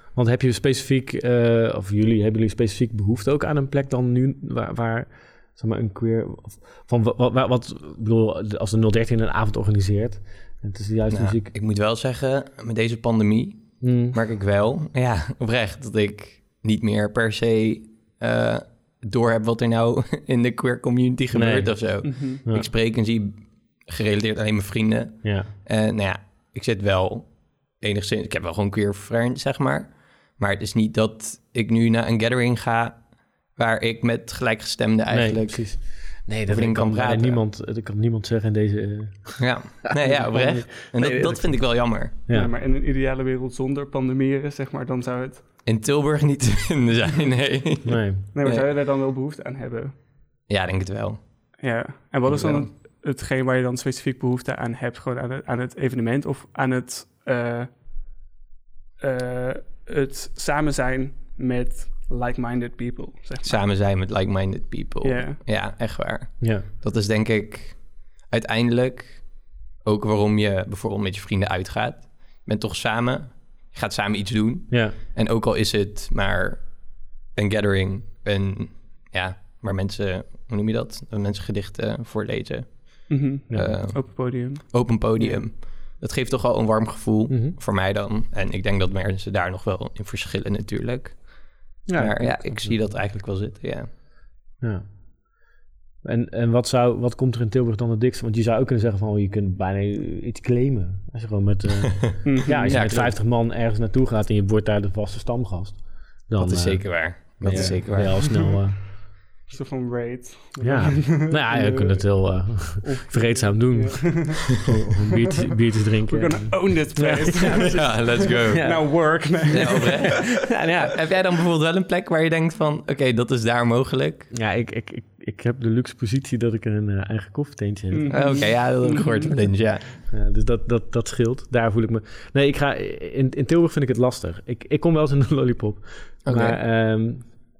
Want heb je specifiek, eh, of jullie, hebben jullie specifiek behoefte ook aan een plek dan nu waar, waar zeg maar, een queer, of, van wat, wat, wat, ik bedoel, als de 013 een avond organiseert, en het is de juiste Nou, muziek. ik moet wel zeggen, met deze pandemie Hmm. merk ik wel, ja, oprecht, dat ik niet meer per se eh door heb wat er nou in de queer community gebeurt Nee. of zo. Mhm. Ja. Ik spreek en zie gerelateerd alleen mijn vrienden. Ja. En nou ja, ik zit wel enigszins... Ik heb wel gewoon queer friends, zeg maar. Maar het is niet dat ik nu naar een gathering ga... waar ik met gelijkgestemden Nee, eigenlijk... precies. Nee, dat kan, praten. niemand, dat kan niemand zeggen in deze... eh, ja, nee, ja, oprecht. En dat, Nee, dat vind ik wel jammer. Ja. ja. maar in een ideale wereld zonder pandemieën, zeg maar, dan zou het... In Tilburg niet te vinden zijn, nee. Nee. Nee, maar Nee. zou je daar dan wel behoefte aan hebben? Ja, denk het wel. Ja. En wat is dan Wel. hetgeen waar je dan specifiek behoefte aan hebt? Gewoon aan het, aan het evenement of aan het, eh, eh, het samen zijn met like-minded people, zeg maar. Samen zijn met like-minded people. Ja. Ja, echt waar. Ja. Dat is denk ik uiteindelijk ook waarom je bijvoorbeeld met je vrienden uitgaat. Je bent toch samen, je gaat samen iets doen. Ja. En ook al is het maar een gathering, een, ja, waar mensen, hoe noem je dat? Mensen gedichten voorlezen. Mhm. Ja. Eh, Open podium. open podium. Dat geeft toch al een warm gevoel Mhm. voor mij dan. En ik denk dat mensen daar nog wel in verschillen natuurlijk. Ja, maar ja, ik zie dat eigenlijk wel zitten, ja. Ja. En, en wat, zou, wat komt er in Tilburg dan het dikste? Want je zou ook kunnen zeggen van je kunt bijna iets claimen. Als je gewoon met, eh, Mhm. ja, als je Ja, met klopt. 50 man ergens naartoe gaat en je wordt daar de vaste stamgast. Dan, Dat is eh, zeker waar. Dat is zeker waar. al snel... eh, soort van raid. ja, nou ja, je kunt het heel eh, vreedzaam doen. Gewoon biertjes, biertjes drinken. We're gonna own this place. Ja, let's go. Ja. Now work. Nee. Ja, nou ja, Heb jij dan bijvoorbeeld wel een plek waar je denkt van... oké, dat is daar mogelijk? ja ik, ik, ik, ik heb de luxe positie dat ik een eh, eigen koffietentje heb. Mhm. Ah, Oké, ja, dat heb ik gehoord van ja. Ja, dus dat, dat, dat scheelt. Daar voel ik me... Nee, ik ga... In, in Tilburg vind ik het lastig. Ik, ik kom wel eens in de lollipop. Oké. Maar ehm,